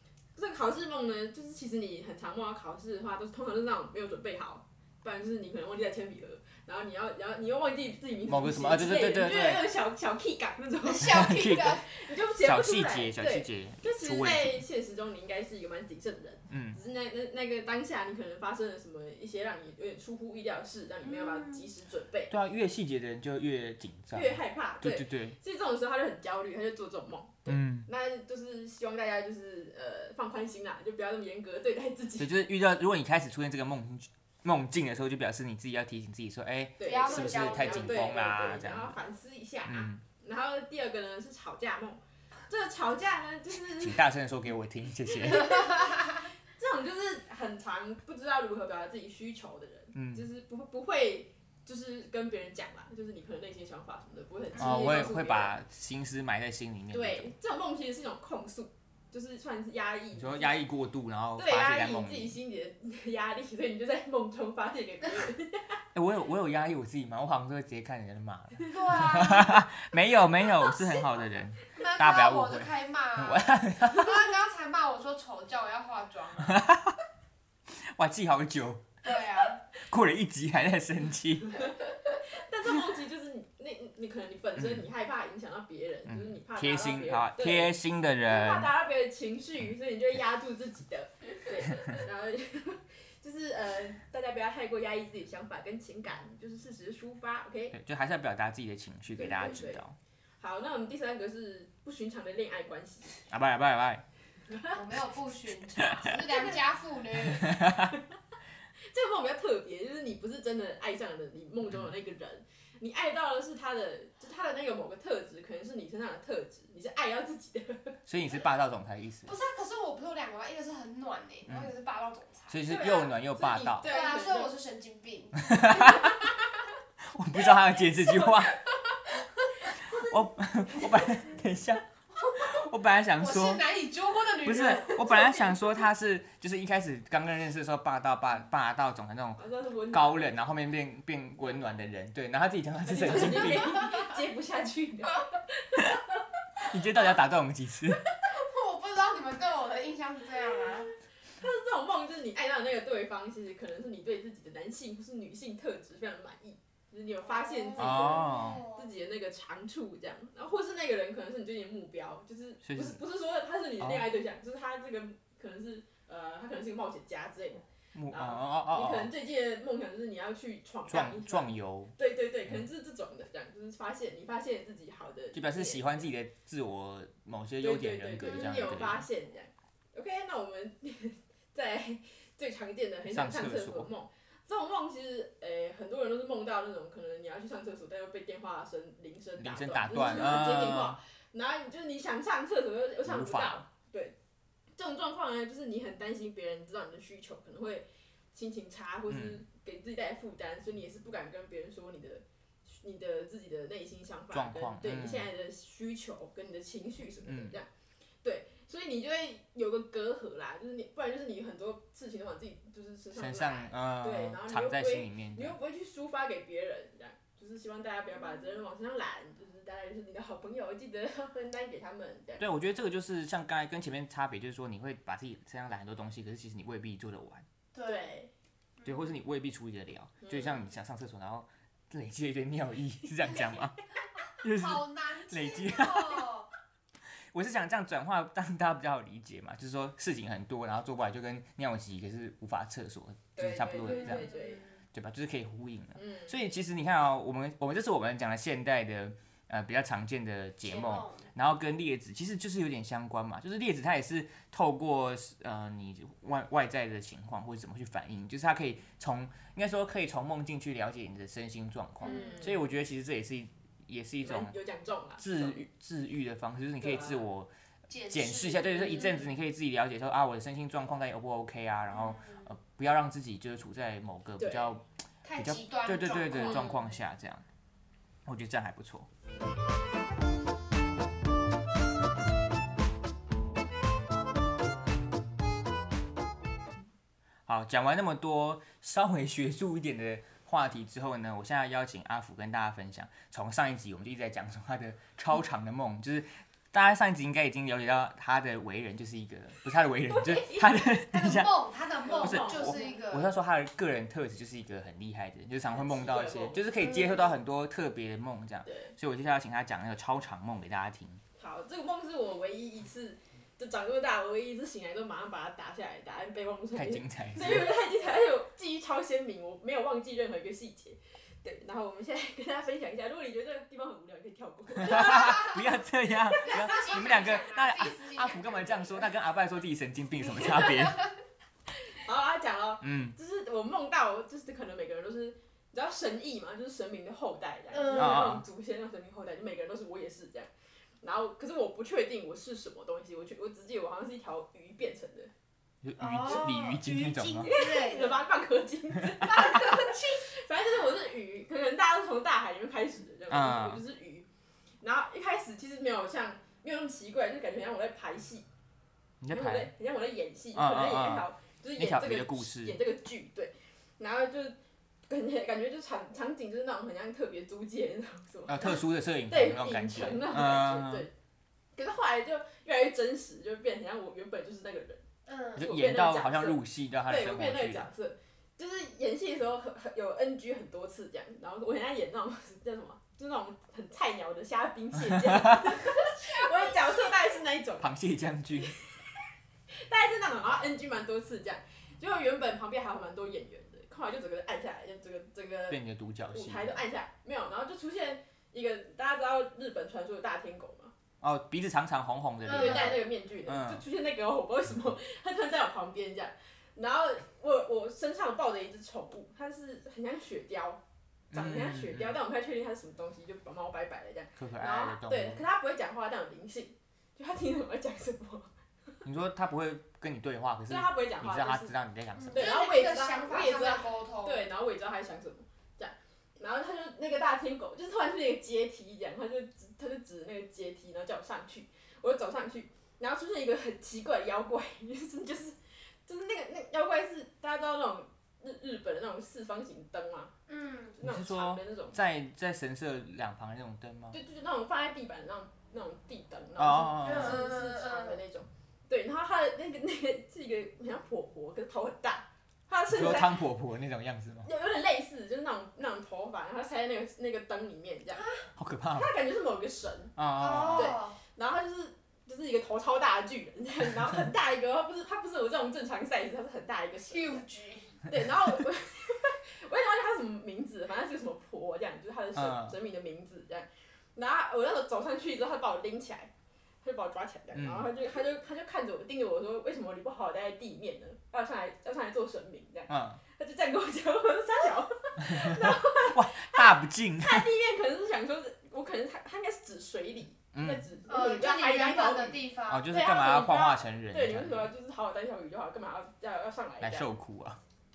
这个考试梦呢，就是其实你很常梦到考试的话，都是通常都是那种没有准备好，不然就是你可能忘记带铅笔了，然后你要，然后你又忘记自己名字某个什么啊对对对对之类的你就有一个小小 key 感那种，小屁的，你就写小不出细来。节，小细对，节就其出实，问题在现实中你应该是一个蛮谨慎的人，嗯，只是那那那个当下你可能发生了什么一些让你有点出乎意料的事，让你没有办法及时准备，对啊，越细节的人就越紧张。越害怕。对对啊对，所以这种时候他就很焦虑，他就做这种梦。对，嗯，那就是希望大家就是呃放宽心啦，就不要那么严格对待自所以己。就是遇到，如果你开始出现这个梦梦境的时候，就表示你自己要提醒自己说，哎，对，不要是不是那么焦虑太紧绷啦？对对对这然后样，反思一下。啊嗯，然后第二个呢是吵架梦，这个吵架呢就是请大声的说给我听，谢 谢。这种就是很常不知道如何表达自己需求的人，嗯，就是不不会就是跟别人讲啦，就是你可能内心的想法什么的不会很轻易啊，我也告诉别会人。把心思埋在心里面。，对这种梦其实是一种控诉，就是算是压抑，你说压抑过度，然后对发泄压在抑你梦自己里。心里的 压力，所以你就在梦中发泄给别人。哎、我有我有压抑我自己吗？我好像都会直接看人家就骂了。对啊，没有没有，我是很好的人。大家大不要误我会就开骂、啊，他刚才骂我说丑，叫我要化妆啊。哇，记好久，对啊，过了一集还在生气。但这梦其实就是你那，你你可能你本身你害怕影响到别人，就是你 嗯怕，打贴扰别心人啊，对贴心的怕人。嗯达到别人情绪，所以你就会压住自己的， 对，然后 就是呃，大家不要太过压抑自己的想法跟情感，就是适时地抒发，OK。对，就还是要表达自己的情绪给大家知对对道。好，那我们第三个是不寻常的恋爱关系，啊，拜拜拜。我没有不寻常，只是良家妇女。这个梦比较特别，就是你不是真的爱上了你梦中的那个人，你爱到的是他的，就是他的那个某个特质，可能是你身上的特质，你是爱到自己的，所以你是霸道总裁的 意思不，是啊，可是我不是有两个吗？一个是很暖呢、嗯然后一个是霸道总裁。所以是又暖又霸道。对对啊，啊，所所以以我我是神经病。 我不知道他要接这句 话。我我本来 等一下，我本来想我是说，难以捉摸的女不是人。，我本来想说他是就是一开始刚刚认识的时候霸道霸霸道总裁那种好像是温高冷，然后后面变变温暖的人，对，然后他自己讲他是神经 病，接不下去的。你今天到底要打断我们几 次？我不知道你们对我的印象是这样啊。就是这种梦，就是你爱到的那个对方，其实可能是你对自己的男性或是女性特质非常的满意，就是你有发现自己的、哦自己的那个长处这样，然后或是那个人可能是你最近的目标，就是所以不是哦是不是说他是你的恋爱对象，就是他这个可能是呃他可能是一个冒险家之类的，木哦啊哦你可哦能最近的梦想就是你要去闯哦，荡一壮壮番。游，对对对，可能就是这种的，这样就是发现你发现自己好的一面，嗯就表示喜欢自己的自我某些对优对点对，人格就是这样你有发对。现这样。OK，那我们 在最常见的很想上厕所的梦，这种梦其实诶、很多人都是梦到那种可能你要去上厕所，但又被电话声铃声铃声打打断就是有人接电啊话，然后你就是你想上厕所又又上无不法到，对，这种状况呢，就是你很担心别人知道你的需求，可能会心情差，或是嗯给自己带来负担，所以你也是不敢跟别人说你的。你的自己的内心想状法跟况对嗯你现在的需求跟你的情绪什么的嗯这样，对，所以你就会有个隔阂啦，就是你不然就是你很多事情都往自己就是身上身上揽，对嗯然后，你藏又在不会心里面你这又样，不会去抒发给别人这样，就是希望大家不要把责任往身上揽，就是大家也是你的好朋友，记得要分担给他们这样。对，我觉得这个就是像刚才跟前面差别，就是说你会把自己身上揽很多东西，可是其实你未必做得完，对，对，对，或是你未必处理得了。就嗯像你想上厕所，然后累积了一堆尿意，是这样讲 吗？就是好难累积听哦。我是想这样转化，让大家比较好理解嘛，就是说事情很多，然后做不来就跟尿急，可是无法厕所，就是对差不多的对这样，对对对吧？就是可以呼应了。嗯，所以其实你看啊、我们我们这是我们讲的现代的呃比较常见的解梦，然后跟列子其实就是有点相关嘛，就是列子它也是透过呃你外外在的情况或者怎么去反应，就是它可以从应该说可以从梦境去了解你的身心状况，嗯所以我觉得其实这也是一也是一种有讲中啦，治愈治愈的方式，就是你可以对啊自我解嗯检视一下，对，就是一阵子你可以自己了解说啊，我的身心状况到底 O 不 OK 啊，然后呃不要让自己就是处在某个比对较太比较极端对的对对啊状对况状况下这样，我觉得这样还不错。好，讲完那么多稍微学术一点的话题之后呢，我现在邀请阿福跟大家分享，从上一集我们就一直在讲说他的超长的梦，就是大家上一集应该已经了解到他的为人就是一个，不是他的为人，就是他的，他等一下的，梦，他的梦不是就我是一个，我是要说他的个人特质就是一个很厉害的人，就是常会梦到一很奇怪些，的梦嗯就是可以接受到很多特别的梦这样。对。所以我接下来要请他讲那个超长梦给大家听。好，这个梦是我唯一一次，就长这么大，我唯一一次醒来就马上把它打下来，打在备忘录上太面。精彩了！ 对，因为太精彩，而且我记忆超鲜明，我没有忘记任何一个细节。对，然后我们现在跟大家分享一下，如果你觉得这个地方很无聊，你可以跳过。不要这样，不要自己你们两个想象，啊那自己私心阿福干嘛这样说？那跟阿拜说自己神经病有什么差别？好，他讲了，嗯，就是我梦到，就是可能每个人都是，你知道神意嘛，就是神明的后代这样，嗯就是那种祖先的神明后代，就每个人都是，我也是这样。然后，可是我不确定我是什么东西，我去，我只记得我好像是一条鱼变成的，就哦鱼鲤鱼精那种鱼吗？精之类有的。吧？半颗金子， 反正就是我是鱼，可能大家都从大海里面开始的，这样嗯我就是鱼。然后一开始其实没有像没有那么奇怪，就是感觉像我在排戏，你在很像我排在，很像我在演戏，嗯可能演嗯嗯一条，就是一演条这别的个故事演这个剧，对，然后就感觉感觉就场场景就是那种很像特别租借那种什么，呃特殊的摄影棚对，那种感影觉，城那种嗯感觉，， 对。可是后来就越来越真实，就变成像我原本就是那个人，嗯，就演到好像入戏到他的对，生我活变那个去角了，色，就是演戏的时候很很有 NG 很多次这样，然后我很爱演那种叫什么，就那种很菜鸟的虾兵蟹将， 我的角色大概是那一种，螃蟹将军，大概是那种，然后 NG 蛮多次这样，结果原本旁边还有蛮多演员的，后来就整个按下来，就整个整个变你的独角舞戏。台都按下来，没有，然后就出现一个大家知道日本传说的大天狗嘛，哦，鼻子长长红红的嗯那个脸，戴那个面具的，嗯就出现那个我不知道为什么他突然在我旁边这样，然后我我身上抱着一只宠物，它是很像雪貂，长得很像雪嗯貂，但我不太确定它是什么东西，就把猫摆摆的这样，可可爱爱的然后动物对，。可它不会讲话，但有灵性，就它听得懂我在讲什么，你说他不会跟你对话，可是虽然它不会讲你知道话，他就知是道你在想什么。对嗯就是然后我也一个知道想我法也上知道的沟通，对，然后我也知道它在想什么这样。然后他就那个大天狗，就是突然出现一个阶梯一样，他就指他就指那个阶梯，然后叫我上去，我就走上去，然后出现一个很奇怪的妖怪， 就是就是就是那个那个妖怪是大家知道那种日日本的那种四方形灯嘛，嗯，那种你是说长的那种，在在神社两旁的那种灯吗？就就是那种放在地板的那种那种地灯，哦然后哦是、哦，哦是是长的那种，对，然后他的那个那个是一个很像婆婆，可是头很大，他的哦身说材汤婆婆那种样子吗？有有点类似，就是那种那种头发，然后塞在那个那个灯里面这样。好可怕哦他感觉是某个神，哦哦！哦哦，然后他就是就是一个头超大的巨人，这样然后很大一个，他不是他不是我这种正常 size，他是很大一个神。 huge，对，然后我 我也忘记他什么名字，反正就是什么婆这样，就是他的神、嗯神明的名字这样。然后我那时候走上去之后，他把我拎起来，他就把我抓起来这嗯样，然后他就他就他就看着我，盯着我说：“为什么你不好好待在地面呢？要上来要上来做神明这样。”嗯，他就这样跟我讲，我说：“傻小。”大不 敬。那可能是想说是，我可能他他应该是指水里，在嗯，指呃，叫就你海原洋本岛的屿。地哦，方，就是干嘛要幻化成人这对，你为样什么要就是好好待条鱼就好，干嘛要要要上来来这样？受苦啊？